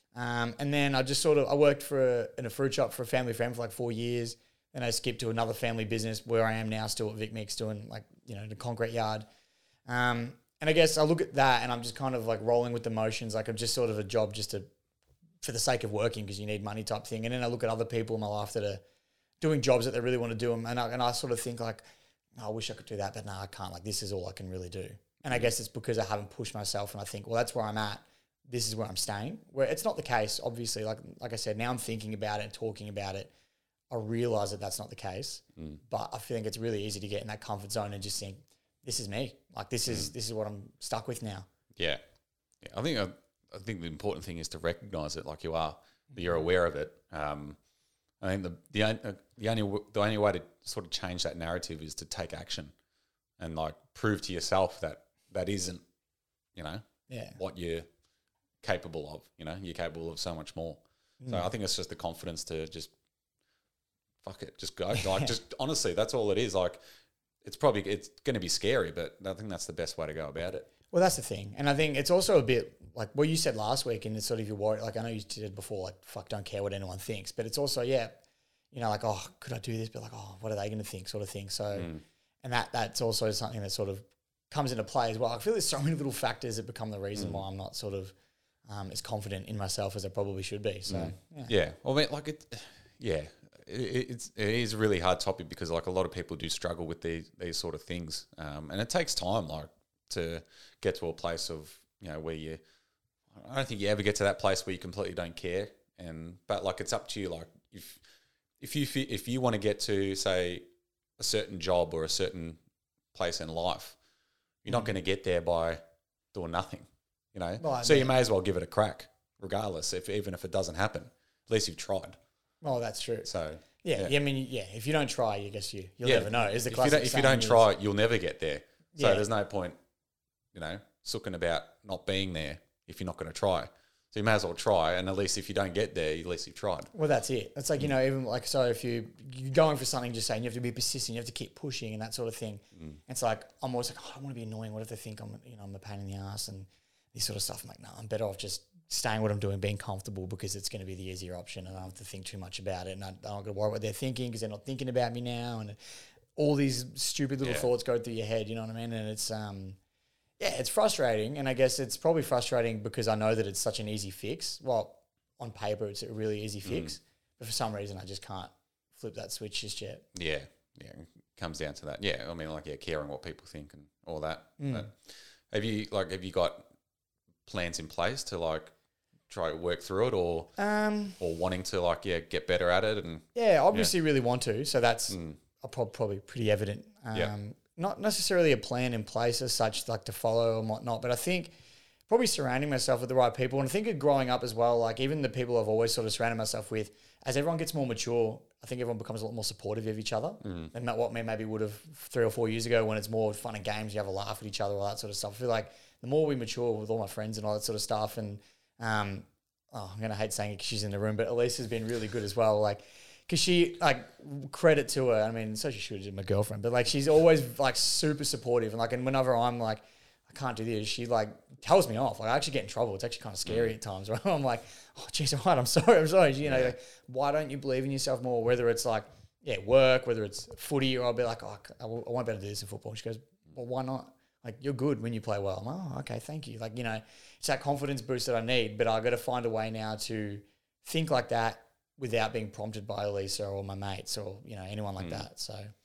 Um, and then I just sort of I worked for a, in a fruit shop for a family friend for like four years. Then I skipped to another family business where I am now, still at Vic Mix, doing like you know the concrete yard. Um, and I guess I look at that and I'm just kind of like rolling with the motions, like I'm just sort of a job just to for the sake of working because you need money type thing. And then I look at other people in my life that are doing jobs that they really want to do, and I, and I sort of think like, oh, I wish I could do that, but no, I can't. Like this is all I can really do. And I mm. guess it's because I haven't pushed myself, and I think, well, that's where I'm at. This is where I'm staying. Where it's not the case, obviously. Like like I said, now I'm thinking about it and talking about it. I realize that that's not the case, mm. but I think it's really easy to get in that comfort zone and just think, this is me. Like this is mm. this is what I'm stuck with now. Yeah, yeah. I think uh, I think the important thing is to recognize it like you are, that you're aware of it. Um, I think the the, uh, the only the only way to sort of change that narrative is to take action, and like prove to yourself that that isn't, you know, Yeah. what you're capable of. You know, you're capable of so much more. So I think it's just the confidence to just fuck it, just go. Like just honestly, that's all it is. Like it's probably it's going to be scary, but I think that's the best way to go about it. Well, that's the thing, and I think it's also a bit like what you said last week, and it's sort of your worry. Like I know you said before, like fuck, don't care what anyone thinks, but it's also yeah, you know, like oh, could I do this? But like oh, what are they going to think? Sort of thing. So, and that that's also something that sort of comes into play as well. I feel there's so many little factors that become the reason why I'm not sort of um, as confident in myself as I probably should be. So yeah. Yeah. Well, I mean, like it, yeah, it, it's it is a really hard topic because like a lot of people do struggle with these these sort of things, um, and it takes time, like to get to a place of you know where you. I don't think you ever get to that place where you completely don't care, and but like it's up to you. Like if if you if you want to get to say a certain job or a certain place in life, you're not mm. going to get there by doing nothing. You know, Well, so you may as well give it a crack, regardless. If even if it doesn't happen, at least you've tried. Oh, that's true. So Yeah, yeah. I mean, yeah. If you don't try, I guess you you'll yeah, never know. Is the if you don't, if you don't try, you'll never get there. So Yeah. there's no point, you know, sooking about not being there if you're not going to try. So you may as well try, and at least if you don't get there, at least you've tried. Well, that's it. It's like you know, even like so, if you you're going for something, just saying you have to be persistent, you have to keep pushing, and that sort of thing. It's like I'm always like, oh, I don't want to be annoying. What if they think I'm, you know, I'm a pain in the ass and this sort of stuff? I'm like, no, I'm better off just staying what I'm doing, being comfortable because it's going to be the easier option, and I don't have to think too much about it, and I, I'm not going to worry what they're thinking because they're not thinking about me now, and all these stupid little Yeah. thoughts go through your head. You know what I mean? And it's um, yeah, it's frustrating, and I guess it's probably frustrating because I know that it's such an easy fix. Well, on paper, it's a really easy fix, but for some reason, I just can't flip that switch just yet. Yeah, yeah, it comes down to that. Yeah, I mean, like yeah, caring what people think and all that. Mm. But have you like have you got plans in place to like try to work through it, or Um, or wanting to like yeah get better at it and yeah, obviously, really want to, so that's Mm. prob- probably pretty evident. Um, Yeah. Not necessarily a plan in place as such, like to follow and whatnot, but I think probably surrounding myself with the right people. And I think of growing up as well, like even the people I've always sort of surrounded myself with, as everyone gets more mature, I think everyone becomes a lot more supportive of each other than that what me maybe would have three or four years ago when it's more fun and games, you have a laugh at each other, all that sort of stuff. I feel like the more we mature with all my friends and all that sort of stuff, and um, oh, I'm gonna hate saying it 'cause she's in the room, but Elise has been really good as well. Like, because she like credit to her. I mean, so she should have my girlfriend, but like she's always like super supportive, and like, and whenever I'm like. I can't do this. She like tells me off. Like I actually get in trouble. It's actually kind of scary at times. Right? I'm like, oh jeez, all right, I'm sorry, I'm sorry. You know, like, why don't you believe in yourself more? Whether it's like, yeah, work, whether it's footy, or I'll be like, oh, I won't be able to do this in football. She goes, well, why not? Like you're good when you play well. I'm, oh, okay, thank you. Like you know, it's that confidence boost that I need. But I got to find a way now to think like that without being prompted by Elisa or my mates or you know anyone like that. So